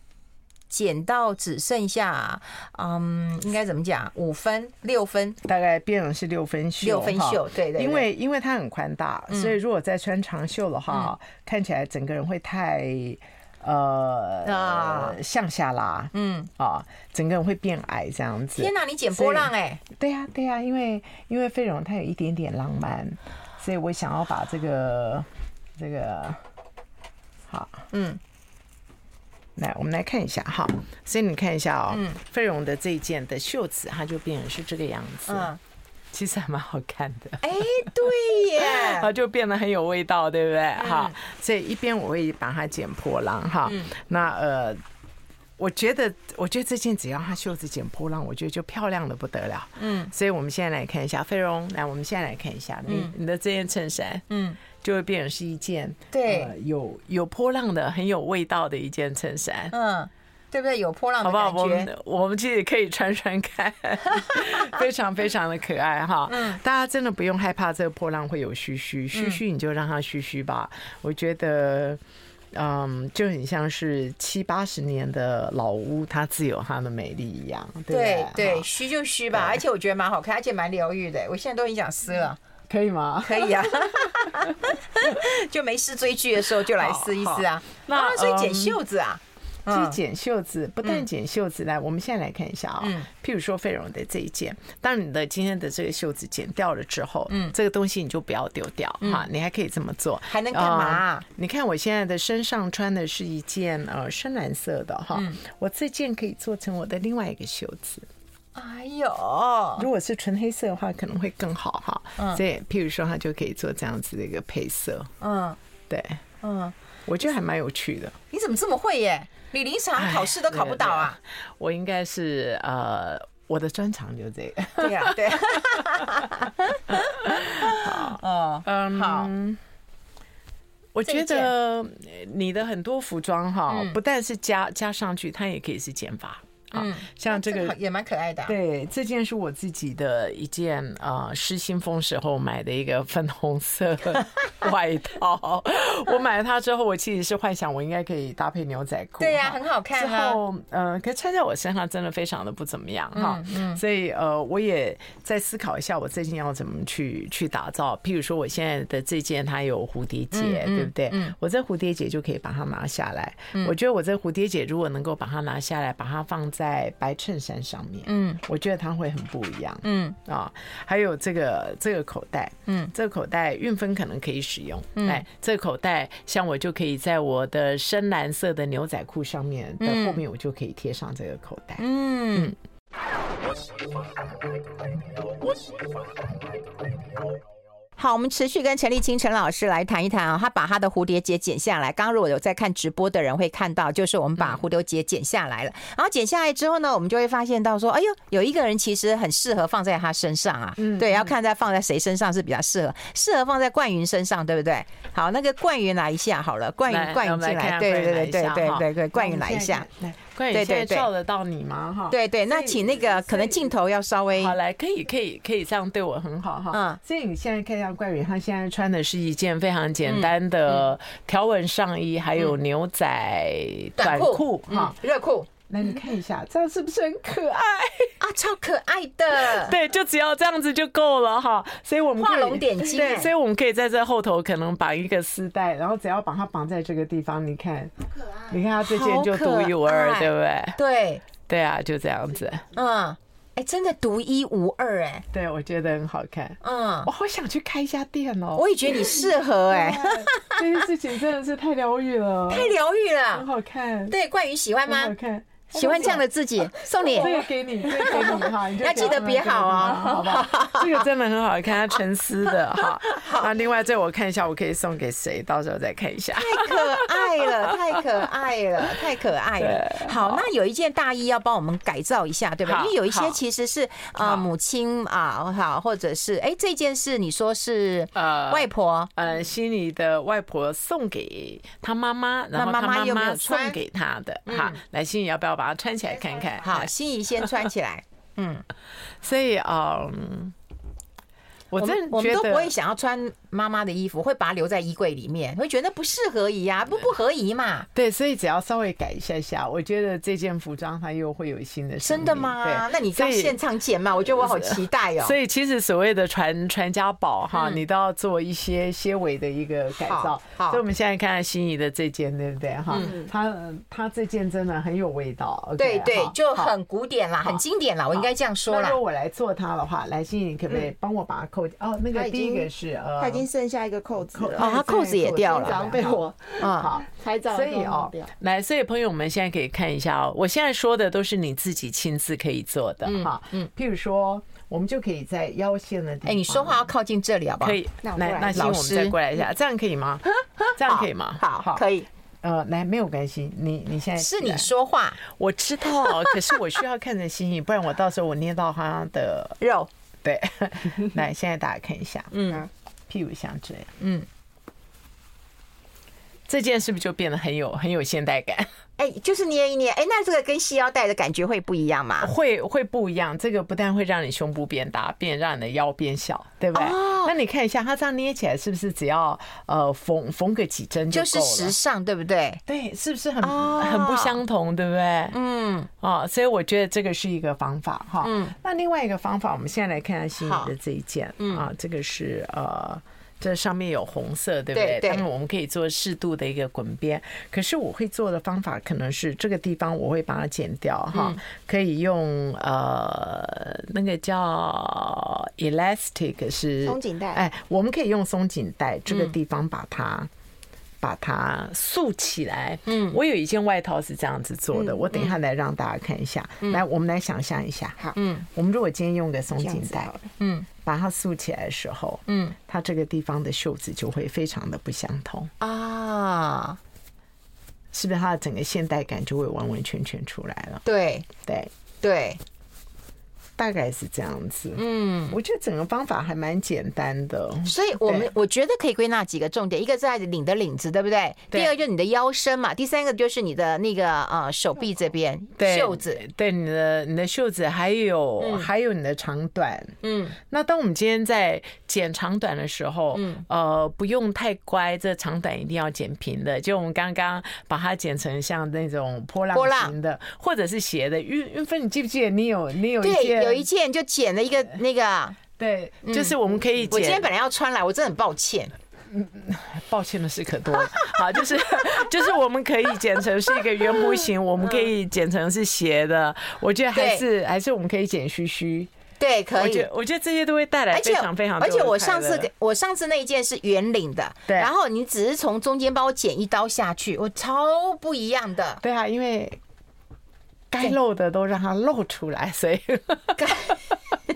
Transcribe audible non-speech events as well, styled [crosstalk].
剪到只剩下，嗯，应该怎么讲？五分、六分，大概变成是六分袖。六分袖，对对。因为因为它很宽大，所以如果再穿长袖的话，看起来整个人会太呃向下拉，嗯啊，整个人会变矮这样子。天哪，你剪波浪哎？对呀对呀，因为因为费蓉它有一点点浪漫，所以我想要把这个这个好，嗯。来，我们来看一下哈，所以你看一下哦，嗯费绒的这一件的袖子，它就变成是这个样子，嗯，其实还蛮好看的，哎，对耶，[laughs] 它就变得很有味道，对不对？哈，所以一边我会把它剪破浪哈，那呃，我觉得，我觉得这件只要它袖子剪波浪，我觉得就漂亮的不得了，嗯，所以我们现在来看一下飞荣，来，我们现在来看一下你你的这件衬衫，嗯。就会变成是一件对、呃、有有波浪的很有味道的一件衬衫，嗯，对不对？有波浪的感觉，好？不好？我们我们其实可以穿穿看，[laughs] 非常非常的可爱哈。嗯，大家真的不用害怕这个波浪会有须须，须须你就让它须须吧。嗯、我觉得，嗯，就很像是七八十年的老屋，它自有它的美丽一样。对对，对，须就虚吧。而且我觉得蛮好看，而且蛮疗愈的。我现在都很想撕了。可以吗？可以啊，[laughs] [laughs] 就没事追剧的时候就来撕一撕啊。那所以剪袖子啊，其实剪袖子不但剪袖子，来，我们现在来看一下啊。譬如说费荣的这一件，当你的今天的这个袖子剪掉了之后，嗯，这个东西你就不要丢掉哈，你还可以这么做，还能干嘛？你看我现在的身上穿的是一件呃深蓝色的哈，我这件可以做成我的另外一个袖子。哎呦，如果是纯黑色的话，可能会更好哈。嗯，所以譬如说，它就可以做这样子的一个配色。嗯，对，嗯，我觉得还蛮有趣的。你怎么这么会耶？你临场考试都考不到啊？我应该是呃，我的专长就是这个。对啊，对。[laughs] 好，嗯，嗯，好。我觉得你的很多服装哈，不但是加加上去，它也可以是减法。嗯，像这个也蛮可爱的。对，这件是我自己的一件呃失心疯时候买的一个粉红色外套。[laughs] 我买了它之后，我其实是幻想我应该可以搭配牛仔裤。对呀，很好看。之后呃，可穿在我身上真的非常的不怎么样哈。嗯。所以呃，我也在思考一下，我最近要怎么去去打造。譬如说，我现在的这件它有蝴蝶结，对不对？嗯。我这蝴蝶结就可以把它拿下来。我觉得我这蝴蝶结如果能够把它拿下来，把它放在白衬衫上面，嗯，我觉得它会很不一样，嗯。啊，还有这个这个口袋，嗯，这个口袋运分可能可以使用，哎，这个口袋像我就可以在我的深蓝色的牛仔裤上面的后面，我就可以贴上这个口袋，嗯。好，我们持续跟陈立青陈老师来谈一谈啊。他把他的蝴蝶结剪下来。刚刚如果有在看直播的人会看到，就是我们把蝴蝶结剪下来了。然后剪下来之后呢，我们就会发现到说，哎呦，有一个人其实很适合放在他身上啊。嗯，对，要看在放在谁身上是比较适合，适合放在冠云身上，对不对？好，那个冠云来一下好了，冠云冠云进来，对对对对对对对，冠云来一下。对对对，照得到你吗？哈，对对，那请那个可能镜头要稍微好来，可以可以可以这样对我很好哈。嗯，所以你现在看一下冠宇，他现在穿的是一件非常简单的条纹上衣，还有牛仔短裤哈，热裤。来你看一下，这样是不是很可爱啊？超可爱的。[laughs] 对，就只要这样子就够了哈。所以我们画龙点睛。对，所以我们可以在这后头可能绑一个丝带，然后只要把它绑在这个地方，你看，可爱。你看它这件就独一无二，对不对？对，对啊，就这样子。嗯，哎，真的独一无二哎。对，我觉得很好看。嗯，我好想去开一家店哦。我也觉得你适合 [laughs] 哎。这件事情真的是太疗愈了，太疗愈了，很好看。对，冠宇喜欢吗？好看。喜欢这样的自己，送你，这个给你，这个给你哈，[laughs] 要记得别好啊，好不好？[laughs] 这个真的很好看，它纯丝的哈。那另外这我看一下，我可以送给谁？到时候再看一下。太可爱了，[laughs] 太可爱了，太可爱了。好，那有一件大衣要帮我们改造一下，对吧？因为有一些其实是啊母亲啊，好，或者是哎这件事你说是呃外婆呃心里的外婆送给他妈妈，然后他妈妈送给他的哈。来心里要不要？把它穿起来看看。好，心仪先穿起来。嗯，[laughs] 所以嗯。我真觉得我们都不会想要穿妈妈的衣服，会把它留在衣柜里面，会觉得不适合宜呀，不不合宜嘛。对，所以只要稍微改一下下，我觉得这件服装它又会有新的。真的吗？对，那你在现场剪嘛？我觉得我好期待哦。所以其实所谓的传传家宝哈，你都要做一些些微的一个改造。好，所以我们现在看看心仪的这件，对不对？哈，嗯它它这件真的很有味道。对对，就很古典啦，很经典啦，我应该这样说啦。如果我来做它的话，来心仪，你可不可以帮我把它扣？哦，那个第一个是呃，经剩下一个扣子了。哦，他扣子也掉了，刚被我嗯 [laughs] 好拍照，所以哦，来，所以朋友们现在可以看一下哦，我现在说的都是你自己亲自可以做的哈，嗯，譬如说，我们就可以在腰线的地方，哎，你说话要靠近这里好不好？可以，那，那行我们再过来一下，这样可以吗？[laughs] 这样可以吗？好，好，可以。呃，来，没有关系，你你现在是你说话，我知道，可是我需要看着星星，不然我到时候我捏到他的 [laughs] 肉。对，来，现在大家看一下，嗯，屁股像这样，嗯，这件是不是就变得很有很有现代感？哎，就是捏一捏，哎，那这个跟系腰带的感觉会不一样吗？会会不一样。这个不但会让你胸部变大，变让你的腰变小，对不对？哦，那你看一下，它这样捏起来是不是只要呃缝缝个几针就？就是时尚，对不对？对，是不是很很不相同，对不对？嗯，哦，所以我觉得这个是一个方法哈。嗯，那另外一个方法，我们现在来看看心仪的这一件，嗯啊，这个是呃。这上面有红色，对不对？那么我们可以做适度的一个滚边。可是我会做的方法可能是这个地方我会把它剪掉哈，可以用呃那个叫 elastic 是松紧带，哎，我们可以用松紧带这个地方把它。把它竖起来。嗯，我有一件外套是这样子做的，我等一下来让大家看一下。来，我们来想象一下。好，嗯，我们如果今天用个松紧带，嗯，把它竖起来的时候，嗯，它这个地方的袖子就会非常的不相同啊，是不是？它的整个现代感就会完完全全出来了。对，对，对。大概是这样子。嗯，我觉得整个方法还蛮简单的。所以我们我觉得可以归纳几个重点，一个在领的领子，对不对？第二个就是你的腰身嘛，第三个就是你的那个呃手臂这边袖子，对你的你的袖子，还有还有你的长短。嗯，那当我们今天在剪长短的时候，嗯，呃，不用太乖，这长短一定要剪平的。就我们刚刚把它剪成像那种波浪形的，或者是斜的。韵韵芬，你记不记得你有你有一件有一件就剪了一个那个，对，就是我们可以剪。我今天本来要穿来，我真的很抱歉。嗯，抱歉的事可多了。[laughs] 好，就是就是我们可以剪成是一个圆弧形，我们可以剪成是斜的。我觉得还是还是我们可以剪须须。对，可以。我觉得我觉得这些都会带来非常非常。而且我上次给我上次那一件是圆领的，对。然后你只是从中间帮我剪一刀下去，我超不一样的。对啊，因为该露的都让它露出来，所以。[laughs]